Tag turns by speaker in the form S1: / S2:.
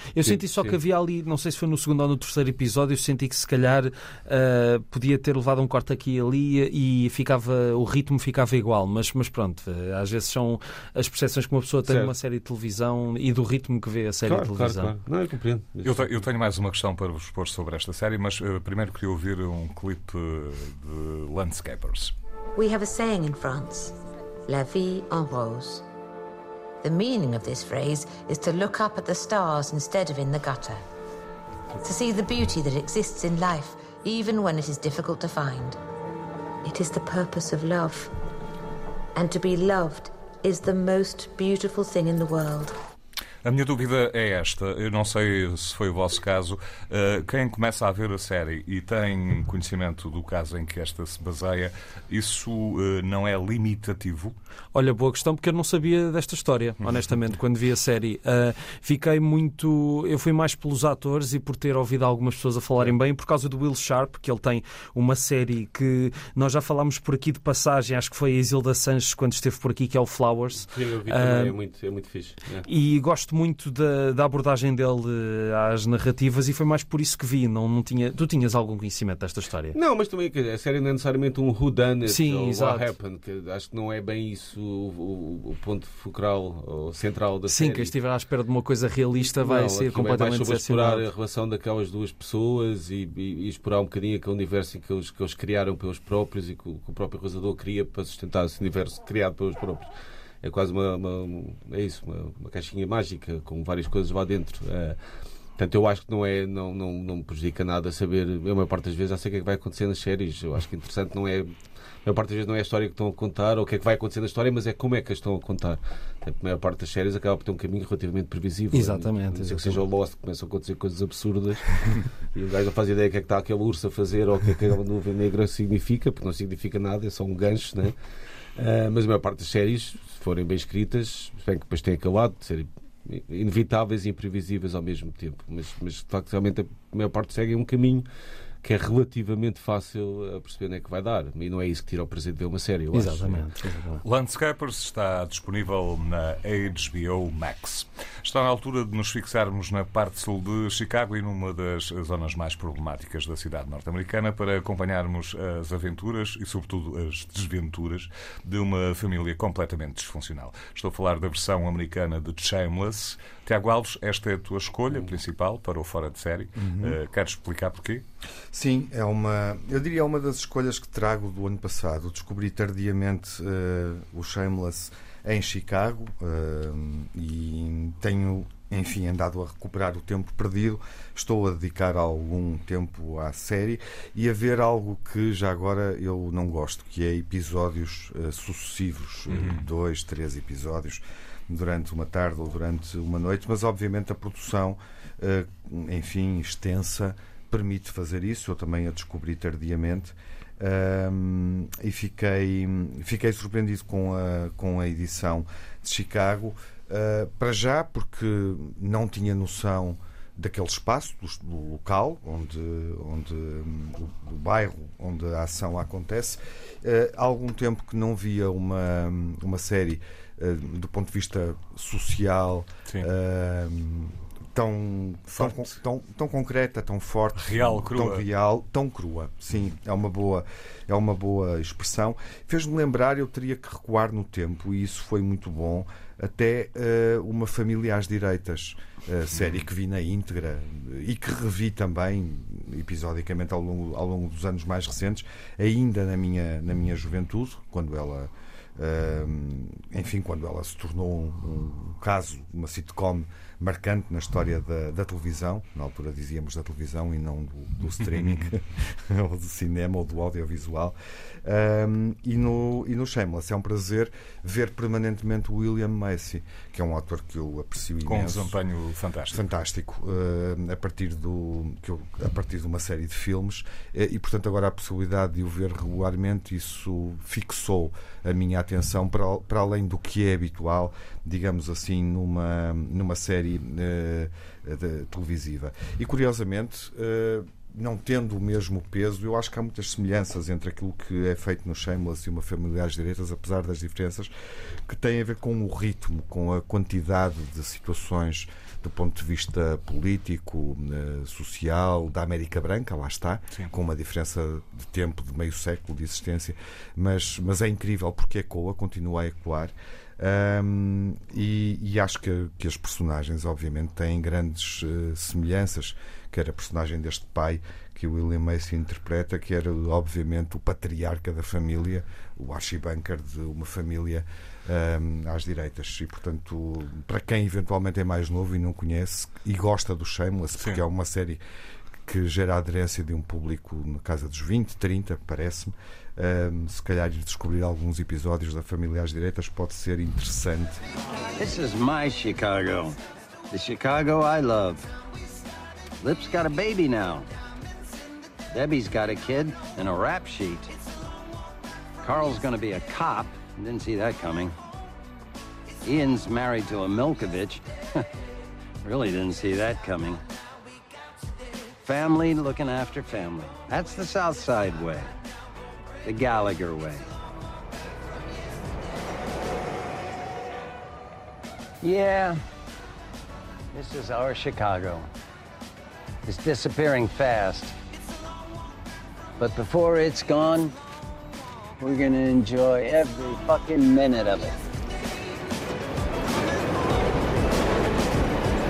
S1: eu senti só que havia ali, não sei se foi no segundo ou no terceiro episódio, eu senti que se calhar uh, podia ter levado um corte aqui e ali e ficava, o ritmo ficava igual, mas, mas pronto, às vezes são as percepções que uma pessoa tem de uma série de televisão e do ritmo que vê a série
S2: claro,
S1: de televisão.
S2: Claro, claro. Não, eu compreendo.
S3: Eu, te, eu, tenho mais uma questão para vos pôr sobre esta série, mas primeiro queria ouvir um clipe de Landscapers.
S4: We have a saying in France, La vie en rose. The meaning of this phrase is to look up at the stars instead of in the gutter. To see the beauty that exists in life, even when it is difficult to find. It is the purpose of love. And to be loved is the most beautiful thing in the world.
S3: A minha dúvida é esta, eu não sei se foi o vosso caso, uh, quem começa a ver a série e tem conhecimento do caso em que esta se baseia, isso uh, não é limitativo?
S1: Olha, boa questão, porque eu não sabia desta história, uhum. honestamente, quando vi a série. Uh, fiquei muito. Eu fui mais pelos atores e por ter ouvido algumas pessoas a falarem bem, por causa do Will Sharp, que ele tem uma série que nós já falámos por aqui de passagem, acho que foi a Isilda Sanches quando esteve por aqui, que é o Flowers.
S2: Sim, eu vi também, é, muito, é muito fixe. É.
S1: E gosto muito da, da abordagem dele às narrativas e foi mais por isso que vi. Não, não tinha... Tu tinhas algum conhecimento desta história?
S2: Não, mas também a série não é necessariamente um who done it
S1: Sim,
S2: ou
S1: exato.
S2: what happened, que acho que não é bem isso o, o, o ponto focal ou central da
S1: Sim,
S2: série.
S1: Sim, quem estiver à espera de uma coisa realista vai
S2: não,
S1: ser completamente
S2: é mais sobre explorar a relação daquelas duas pessoas e, e, e, explorar um bocadinho aquele universo que eles, que eles criaram pelos próprios e que o, que o próprio realizador cria para sustentar esse universo criado pelos próprios é quase uma, uma é isso, uma, uma, caixinha mágica com várias coisas lá dentro. É, portanto, eu acho que não, é, não, não, não me prejudica nada saber. Eu, a maior parte das vezes, já sei o que é que vai acontecer nas séries. Eu acho que interessante não é. A maior parte das vezes não é a história que estão a contar ou o que é que vai acontecer na história, mas é como é que a estão a contar. Portanto, a maior parte das séries acaba por ter um caminho relativamente previsível.
S1: Exatamente.
S2: Não sei que seja o Lost, que começam a acontecer coisas absurdas e o gajo não faz ideia do que é que está aquele urso a fazer ou o que é que aquela nuvem negra significa, porque não significa nada, é só um gancho, né? Uh, mas a maior parte das séries, se forem bem escritas, bem que depois aquele lado de serem inevitáveis e imprevisíveis ao mesmo tempo. Mas, mas de facto, realmente a maior parte segue um caminho que é relativamente fácil a perceber onde é que vai dar. E não é isso que tira o prazer de ver uma série.
S1: Exatamente, exatamente.
S3: Landscapers está disponível na HBO Max. Está na altura de nos fixarmos na parte sul de Chicago e numa das zonas mais problemáticas da cidade norte-americana para acompanharmos as aventuras e, sobretudo, as desventuras de uma família completamente disfuncional. Estou a falar da versão americana de Shameless. Tiago Alves, esta é a tua escolha principal para o Fora de Série. Uhum. Uh, queres explicar porquê?
S5: Sim, é uma, eu diria uma das escolhas que trago do ano passado. Descobri tardiamente uh, o Shameless em Chicago uh, e tenho, enfim, andado a recuperar o tempo perdido. Estou a dedicar algum tempo à série e a ver algo que já agora eu não gosto, que é episódios uh, sucessivos, uhum. dois, três episódios durante uma tarde ou durante uma noite, mas obviamente a produção, enfim, extensa permite fazer isso. Eu também a descobri tardiamente. Um, e fiquei, fiquei surpreendido com a, com a edição de Chicago. Uh, para já, porque não tinha noção daquele espaço, do, do local, onde, onde do, do, bairro onde a ação acontece. Uh, há algum tempo que não via uma, uma série uh, do ponto de vista social tão, tão, tão, tão, concreta, tão forte,
S3: real, crua.
S5: tão real, tão crua. Sim, é uma boa, é uma boa expressão. Fez-me lembrar, eu teria que recuar no tempo e isso foi muito bom. Até uh, uma família às direitas, uh, série que vi na íntegra e que revi também episodicamente ao longo, ao longo dos anos mais recentes, ainda na minha, na minha juventude, quando ela Uh, enfim, quando ela se tornou um, um, caso, uma sitcom marcante na história da, da, televisão, na altura dizíamos da televisão e não do, do streaming, ou do cinema ou do audiovisual. Um, e, no, e no Shameless é um prazer ver permanentemente o William Macy, que é um autor que eu aprecio imenso.
S3: Com um desempenho fantástico.
S5: Fantástico, uh, a, partir do, que eu, a partir de uma série de filmes, uh, e portanto agora a possibilidade de o ver regularmente, isso fixou a minha atenção para, para além do que é habitual, digamos assim, numa, numa série uh, de, televisiva. E curiosamente não tendo o mesmo peso, eu acho que há muitas semelhanças entre aquilo que é feito no Shameless e uma Familiares Direitas, apesar das diferenças, que têm a ver com o ritmo, com a quantidade de situações do ponto de vista político, eh, social, da América Branca, lá está, Sim. com uma diferença de tempo de meio século de existência, mas, mas é incrível porque ecoa, continua a ecoar. Um, e, e, acho que, que as personagens, obviamente, têm grandes uh, semelhanças quer a personagem deste pai que o William Macy interpreta, que era obviamente o patriarca da família, o archibunker de uma família um, às direitas. E, portanto, para quem eventualmente é mais novo e não conhece e gosta do Shameless, Sim. porque é uma série que gera a aderência de um público na casa dos 20, 30, parece-me. Um, se calhar ir descobrir alguns episódios da Família às Direitas pode ser interessante.
S6: This is my Chicago. The Chicago I love. Lip's got a baby now. Debbie's got a kid and a rap sheet. Carl's gonna be a cop. Didn't see that coming. Ian's married to a Milkovich. really didn't see that coming. Family looking after family. That's the South Side way. The Gallagher way. Yeah, this is our Chicago. It's disappearing fast. But before it's gone, we're gonna enjoy every fucking minute of it.